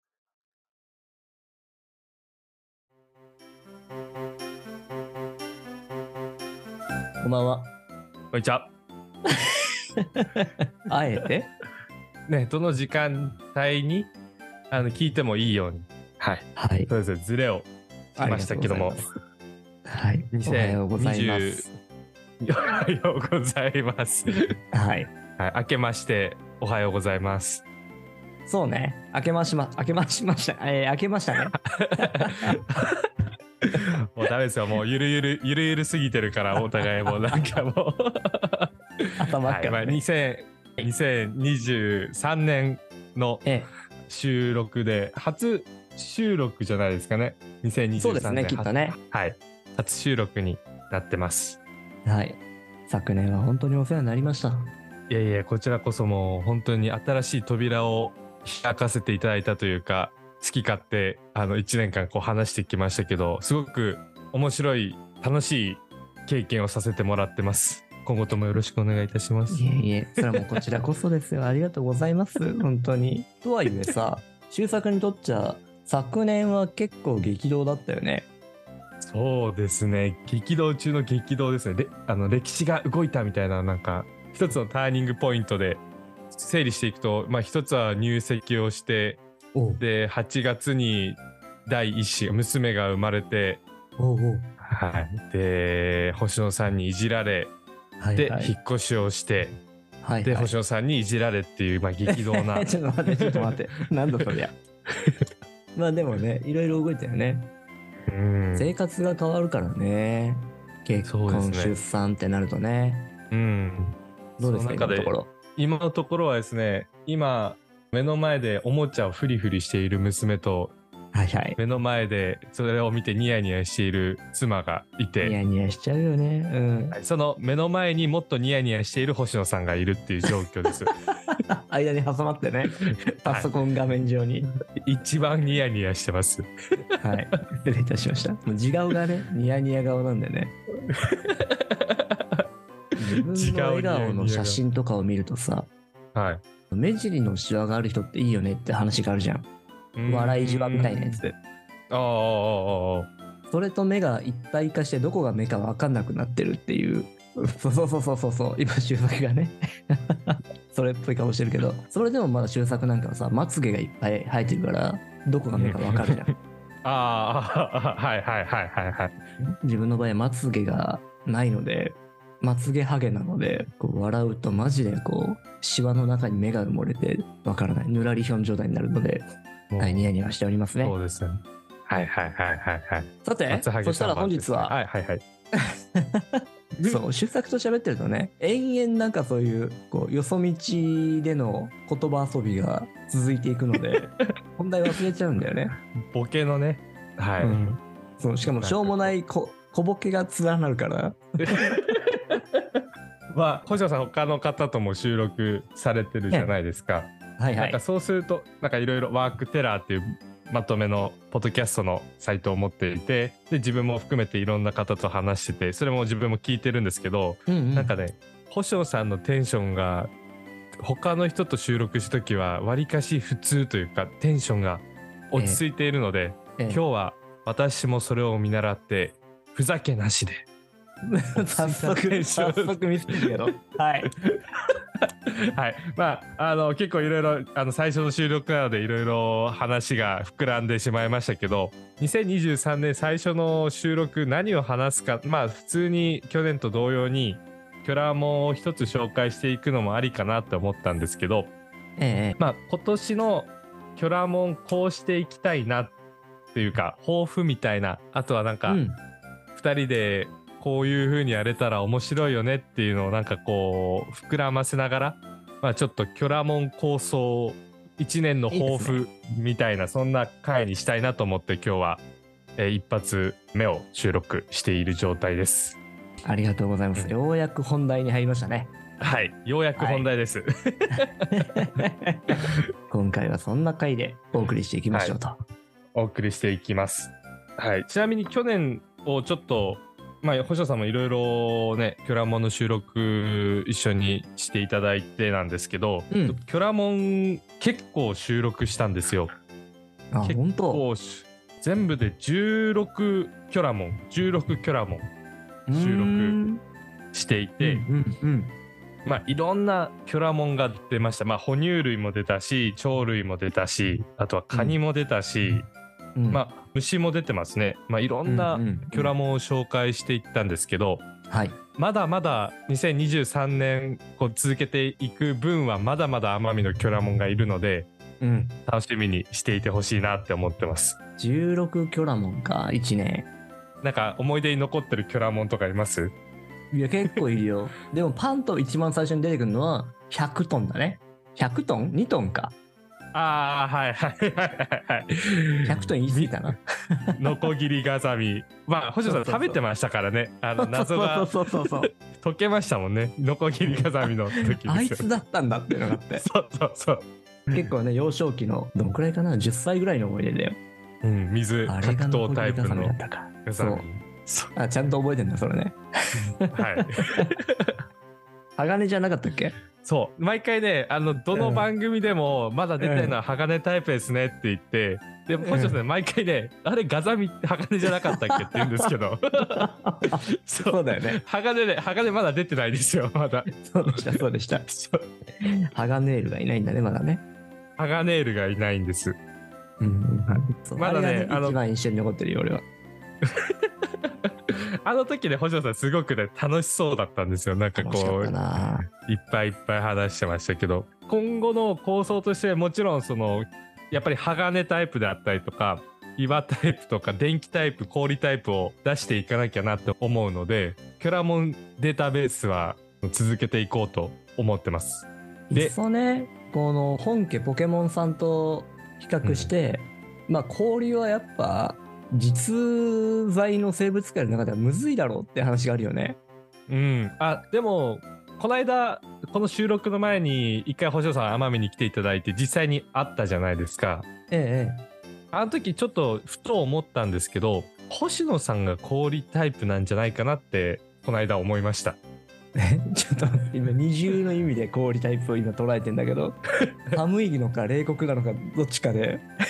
こんばんは。こんにちは。あえてね、どの時間帯にあの聞いてもいいように、はい、 はい。そうですね、ズレをしましたけども、はい。おはようございます。おはようございます。はい。 はい、明けましておはようございます。そうね。明けましま、明けましました。えー、明けました ね。もうダメですよ、もうゆるゆる、ゆるゆるすぎてる から、お互いもうなんかもう、頭はかい、まあら、ね。 2000 2023年のえ収録で、初収録じゃないですかね、2023年。そうですね、きっとね。はい、初収録になってます。はい。昨年は本当にお世話になりました。いやいや、こちらこそもう本当に新しい扉を開かせていただいたというか、好き勝手、あの、1年間こう話してきましたけど、すごく面白い、楽しい経験をさせてもらってます。今後ともよろしくお願いいたします。いえいえ、それはもうこちらこそですよ。 ありがとうございます。本当に。とはいえ さ、周作にとっちゃ、昨年は結構激動だったよね。そうですね、激動中の激動ですね。であの、歴史が動いたみたいな、なんか、一つのターニングポイントで整理していくと、まあ、一つは入籍をして、おうで8月に第一子娘が生まれて、おうおうはい、で星野さんにいじられはいで、はい引っ越しをしてはいで、はい星野さんにいじられっていう、まあ、激動な ちょっと待って、ちょっと待 って。なんだそりゃ。まあでもね、いろいろ動いたよね。うん、生活が変わるからね。結そうです婚、ね出産ってなるとね。うん、どうですか、その中今のでところ。今のところはですね今目の前でおもちゃをフリフリしている娘とはいはい。目の前でそれを見てニヤニヤしている妻がいニヤて。ニヤしちゃうよね。 うん。はいその目の前にもっとニヤニヤしている星野さんがいるっていう状況 です。間に挟まってね。パソコン画面上に。一番ニヤニヤしてます。はい。失礼いたしました。もう自顔がね、ニヤニヤ顔なんでね。自分の笑顔の写真とかを見るとさ、はい。目尻のシワがある人っていいよねって話があるじゃん。うん笑いじわみたいなやつ。で。ああああああそれと目が一体化してどこが目か分かんなくなってるっていう。そうそうそうそうそうそう。今、修作がね。 それっぽい顔してるけど、それでもまだ修作なんかはさ、まつげがいっぱい生えてるから、どこが目か分かるじゃあん。ああ、はいはいはいはいはい。自分の場合、まつげがないので、まつげハゲなので、こう笑うとマジでこう、シワの中に目が埋もれて分からない。ぬらりひょん状態になるので、もうはい、ニヤニヤしておりますねそ。うですね。はいはいはいはいはい。さて、松葉そ毛したら三本番日は、はいはいはい。 そう、出作と喋ってるとね、延々なんかそういう、こう、よそ道での言葉遊びが続いていくの で、本題忘れちゃうんだよね。ボケのね。はい。うんそう、しかもしょうもないこ小ボケが連なるから、まあ、星野さん、他の方とも収録されてるじゃないですか。はいはなんかい。そうすると、なんかいろいろワークテラーっていうまとめのポッドキャストのサイトを持っていて、で、自分も含めていろんな方と話してて、それも自分も聞いてるんですけど、うんうんなんかね、星野さんのテンションが、他の人と収録した時は、わりかし普通というか、テンションが落ち着いているので、ええ今日は私もそれを見習って、ふざけなしで。 早速、早速見せてるけど。はい。はい。まあ、あの、結構いろいろ、あの、最初の収録なので、いろいろ話が膨らんでしまいましたけど、2023年最初の収録、何を話すか、まあ、普通に去年と同様に、キョラモンを一つ紹介していくのもありかなって思ったんですけど、ええまあ、今年のキョラモンこうしていきたいなっていうか抱負みたいなあとはなんかう2ん。人でこういう風にやれたら面白いよねっていうのをなんかこう膨らませながら、まあ、ちょっとキョラモン構想1年の抱い負みたいなそんな回にしたいなと思って今日は、えー一発目を収録している状態です。ありがとうございます。ようやく本題に入りましたね。はい、ようやく本題です。今回はそんな回でお送りしていきましょうと。お送りしていきます。はい、ちなみに去年をちょっと、まあ、星野さんもいろいろね、キョラモンの収録一緒にしていただいてなんですけど、うんキョラモン結構収録したんですよ。あ、結本当。構し全部で16キョラモン、16キョラモン収うー録んしていて、うんうんまあ、いろんなキョラモンが出ました。まあ、哺乳類も出たし、鳥類も出たし、あとはカニも出たし、うんうん。まあ、虫も出てますね。まあ、いろんなキョラも。モンを紹介していったんですけど、はい。まだまだ2023年こう続けていく分はまだまだ奄美のキョラモンがいるのでうん。楽しみにしていてほしいなって思ってます。 16キョラモンか、1年。なんか思い出に残ってるキョラモンとかいますいや、結構い るよ。でも、パンと一番最初に出てくるのは100トンだね。100トン ?2 トンか。ああはいはいはいはい。 100トン言い過ぎたな。ノコギリガザミ。まあ星野さんそうそうそう食べてましたからね。あの謎がそうそうそうそう。解けましたもんね。ノコギリガザミの時ですよ。あいつだったんだっていうのがあって。そうそうそう。結構ね、幼少期の、どんくらいかな ?10 歳ぐらいの思い出だよ。うん、水あ格れが闘タイプ残りのだったか。ガザミ。そうあ、ちゃんと覚えてんだ、それね。はい。鋼じゃなかったっけそう毎回ねあのどの番組でもまだ出てるのは鋼タイプですねって言って、でも星野さん、毎回ねあれガザミって鋼じゃなかったっけって言うんですけ どそうそうだよね。鋼で鋼まだ出てないですよまだそうでした、そうでした。そうハガネールがいないんだね、まだね。鋼エールがいないんですうんはいそうまだねあれがあの一番印象に残ってるよ、俺は。あの時ね星野さんすごくね楽しそうだったんですよなんか楽しかこっうたないっぱいいっぱい話してましたけど今後の構想としてもちろんそのやっぱり鋼タイプであったりとか岩タイプとか電気タイプ氷タイプを出していかなきゃなって思うのでキョラモンデータベースは続けていこうと思ってます。でいっそね、この本家ポケモンさんと比較して、まあ氷はやっぱ実在の生物界の中ではむずいだろうって話があるよね。うん、あでもこの間この収録の前に一回星野さん奄美に来ていただいて実際に会ったじゃないですか。えあの時ちょっとふと思ったんですけど星野さんが氷タイプなんじゃないかなってこの間思いました。 えええ。ちょっと待って今二重の意味で氷タイプを今捉えてんだけ ど寒いのか冷酷なのかどっちかで